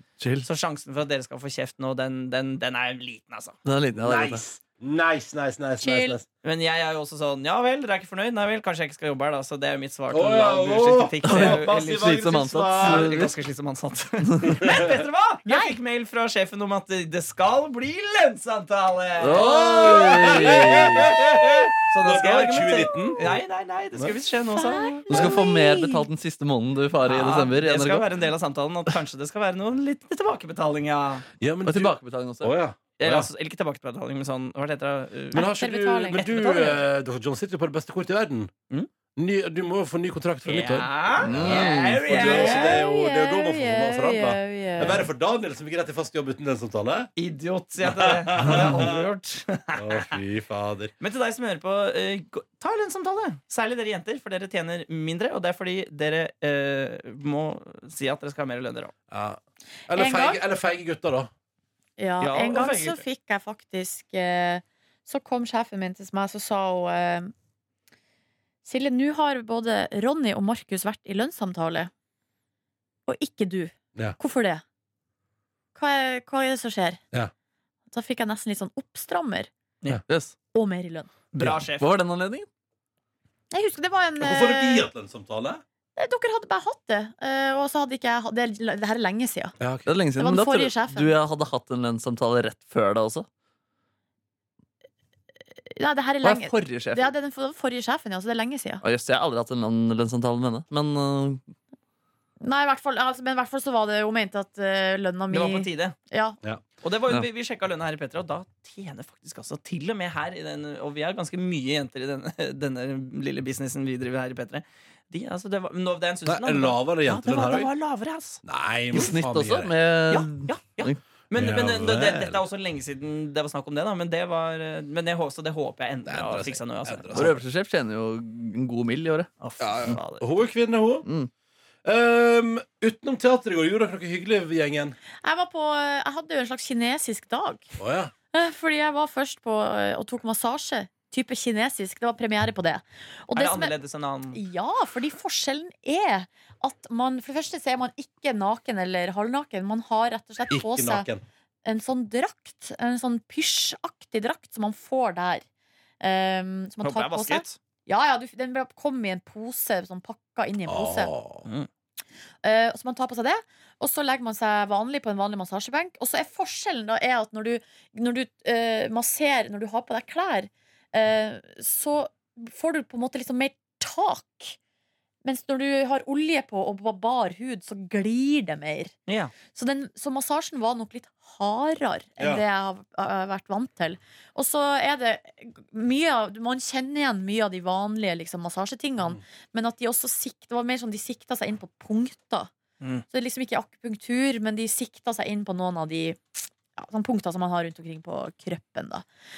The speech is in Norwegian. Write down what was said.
Chill. Så sjansen for at dere skal få kjeft nå, den, den, den er liten, altså. Den er liten, ja, det er liten. Nice! Nice, nice, nice. nice, Chill. nice. Men jeg er jo også sånn Ja vel, dere er ikke fornøyd? Nei vel, kanskje jeg ikke skal jobbe her, da. Så det er jo mitt svar til Å, oh, ja, å, bullshit-kritikk. Det er jo Massiv litt- slitsom aggressivt ansatt. Ja, svar. det er Ganske slitsom ansatt. Men vet dere hva? Jeg fikk mail fra sjefen om at det skal bli lønnsavtale! Oi! Så da skal jeg Nå er det argumentere. 2019. Nei, nei, nei, det skal visst skje nå, sa han. Du skal få mer betalt den siste måneden du farer i Ja, desember. i det skal NRK. være en del av samtalen at kanskje det skal være noe litt tilbakebetaling, ja. Ja, men Og du- tilbakebetaling også. Å, ja. Eller, Ja. altså, eller ikke tilbakebetaling, men sånn Hva heter det? Uh, Men har ikke du, Etterbetaling. men du Etterbetaling, eh, Dr. John sitter jo på det beste kortet i verden. Mm. Ny, du må jo få ny kontrakt fra nyttår. Ja. Mm. Yeah, Og du, yeah. altså, det er jo det er jo da man får man Yeah, får forandra. yeah, yeah. Det er verre for Daniel, som fikk rett til fast jobb uten lønnsavtale. Idiot, sier jeg til deg. Det har jeg aldri gjort. Å, fy fader. Men til deg som hører på, eh, gå- ta en lønnssamtale. Særlig dere jenter, for dere tjener mindre. Og det er fordi dere eh, må si at dere skal ha mer lønner òg. Ja. Eller, En gang. feige, eller feige gutter, da. Ja, Ja, en og gang fenger. så fikk jeg faktisk eh, Så kom sjefen min til meg, så sa hun eh, Silje, nå har både Ronny og Markus vært i lønnssamtale, og ikke du. Ja. Hvorfor det? Hva er, hva er det som skjer? Ja. Da fikk jeg nesten litt sånn oppstrammer, Yes. og mer i lønn. Bra sjef. Hva var den anledningen? Jeg husker det var en Hvorfor har eh, vi hatt lønnssamtale? Nei, Eh, Dere hadde bare hatt det, eh, og så hadde ikke jeg hatt det. Det her er lenge siden. Ja, Det er lenge Det var den siden. men da tror forrige jeg sjefen. Du jeg hadde hatt en lønnssamtale rett før det også. Nei, det her er Hva er lenge forrige sjef? Ja, det er den for- forrige sjefen, ja, så det er lenge Ah, siden. Å, Jøss, jeg har aldri hatt en lønn- lønnssamtale med henne. Men øh, Nei, i hvert fall, altså, men i hvert fall så var det jo ment at eh, lønna mi Det var på tide. ja. Og det var, jo- Ja. vi, vi sjekka lønna her i Petra, og da tjener faktisk altså til og med her i den, Og vi er ganske mye jenter i denne, denne lille businessen vi driver her i Petra. De, altså, det, var, nå, det er en stund Nei, siden. da, men da- lavere ja, det jentelønn var, her det òg? var lavere, altså. ass. Nei, i men snitt faen, vi også. gjør det. Med, Ja, ja, ja. Men, Ja men det, det, vel. dette er også lenge siden det var snakk om det, da. Men det, var, eh, men jeg, hå- så det håper jeg Det endra endrer og seg. fiksa nå. Altså. Det endrer Vår øverste sjef tjener jo en god mill i året. Å, fy fader. Hun er kvinne, hun. Mm. Ehm, utenom teater i går, gjorde dere noe hyggelig, gjengen? Jeg var på eh, Jeg hadde jo en slags kinesisk dag. Å ja. Eh, Fordi jeg var først på eh, og tok massasje. Type kinesisk. Det var premiere på det. Og Er det som er- annerledes enn annen? Ja, fordi forskjellen er at man For det første så er man ikke naken eller halvnaken. Man har rett og slett på Ikke seg naken. en sånn drakt. En sånn pysjaktig drakt som man får der. Um, som man Håper tar jeg på seg. vasket. Ja, ja, du, den kom i en pose, sånn pakka inn i en pose. Åh. Eh, så man tar på seg det, og så legger man seg vanlig på en vanlig massasjebenk. Og så er forskjellen da er at når du, når du eh, masserer, når du har på deg klær, eh, så får du på en måte liksom mer tak. Mens når du har olje på og ba- bar hud, så glir det mer. Ja. Så, den, så massasjen var nok litt hardere enn Ja. det jeg har, har vært vant til. Og så er det mye av Man kjenner igjen mye av de vanlige liksom, massasjetingene, Mm. men at de også sikt, det var mer sånn de sikta seg inn på punkter. Mm. Så det er liksom ikke akupunktur, men de sikta seg inn på noen av de ja, sånne punkter som man har rundt omkring på kroppen. Da.